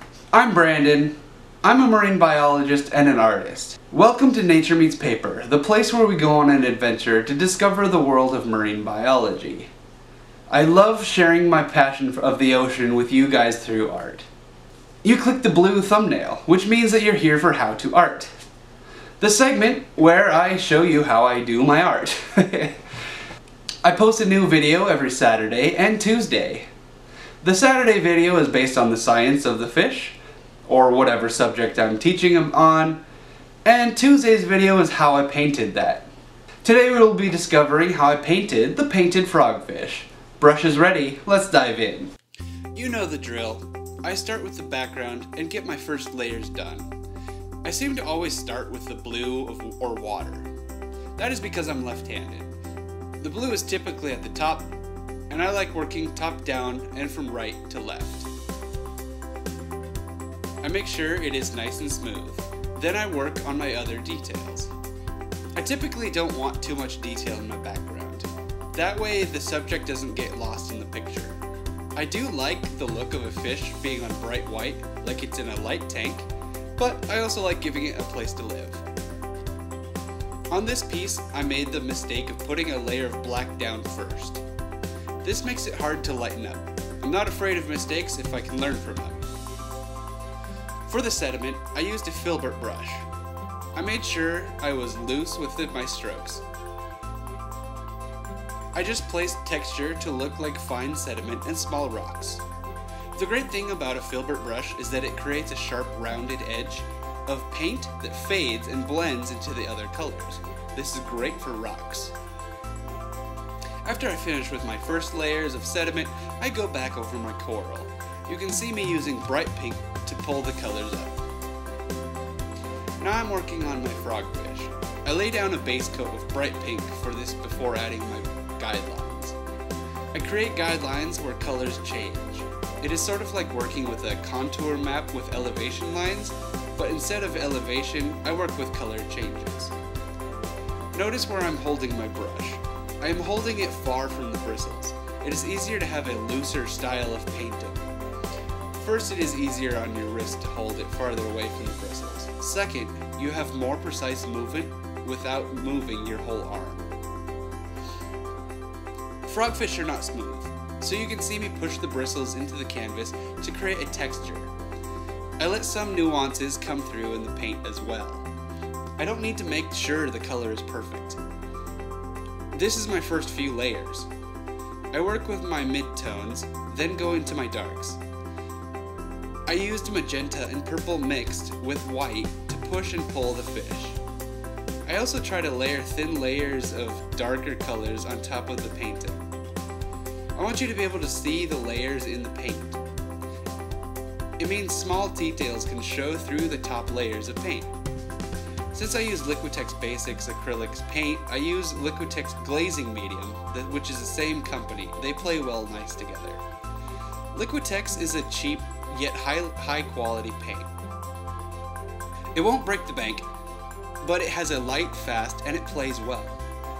I'm Brandon. I'm a marine biologist and an artist. Welcome to Nature Meets Paper, the place where we go on an adventure to discover the world of marine biology. I love sharing my passion of the ocean with you guys through art. You click the blue thumbnail, which means that you're here for How to Art. The segment where I show you how I do my art. I post a new video every Saturday and Tuesday. The Saturday video is based on the science of the fish, or whatever subject I'm teaching them on, and Tuesday's video is how I painted that. Today we will be discovering how I painted the painted frogfish. Brushes ready, let's dive in. You know the drill. I start with the background and get my first layers done. I seem to always start with the blue of, or water. That is because I'm left-handed. The blue is typically at the top and I like working top down and from right to left. I make sure it is nice and smooth. Then I work on my other details. I typically don't want too much detail in my background. That way the subject doesn't get lost in the picture. I do like the look of a fish being on bright white, like it's in a light tank, but I also like giving it a place to live. On this piece, I made the mistake of putting a layer of black down first. This makes it hard to lighten up. I'm not afraid of mistakes if I can learn from them. For the sediment, I used a filbert brush. I made sure I was loose with my strokes. I just placed texture to look like fine sediment and small rocks. The great thing about a filbert brush is that it creates a sharp rounded edge of paint that fades and blends into the other colors. This is great for rocks. After I finish with my first layers of sediment, I go back over my coral. You can see me using bright pink to pull the colors up. Now I'm working on my frogfish. I lay down a base coat of bright pink for this before adding my guidelines. I create guidelines where colors change. It is sort of like working with a contour map with elevation lines, but instead of elevation, I work with color changes. Notice where I'm holding my brush. I am holding it far from the bristles. It is easier to have a looser style of painting. First, it is easier on your wrist to hold it farther away from the bristles. Second, you have more precise movement without moving your whole arm. Frogfish are not smooth, so you can see me push the bristles into the canvas to create a texture. I let some nuances come through in the paint as well. I don't need to make sure the color is perfect. This is my first few layers. I work with my midtones, then go into my darks. I used magenta and purple mixed with white to push and pull the fish. I also try to layer thin layers of darker colors on top of the painting. I want you to be able to see the layers in the paint. It means small details can show through the top layers of paint. Since I use Liquitex Basics acrylics paint, I use Liquitex glazing medium, which is the same company. They play well nice together. Liquitex is a cheap yet high, high quality paint. It won't break the bank, but it has a light fast and it plays well.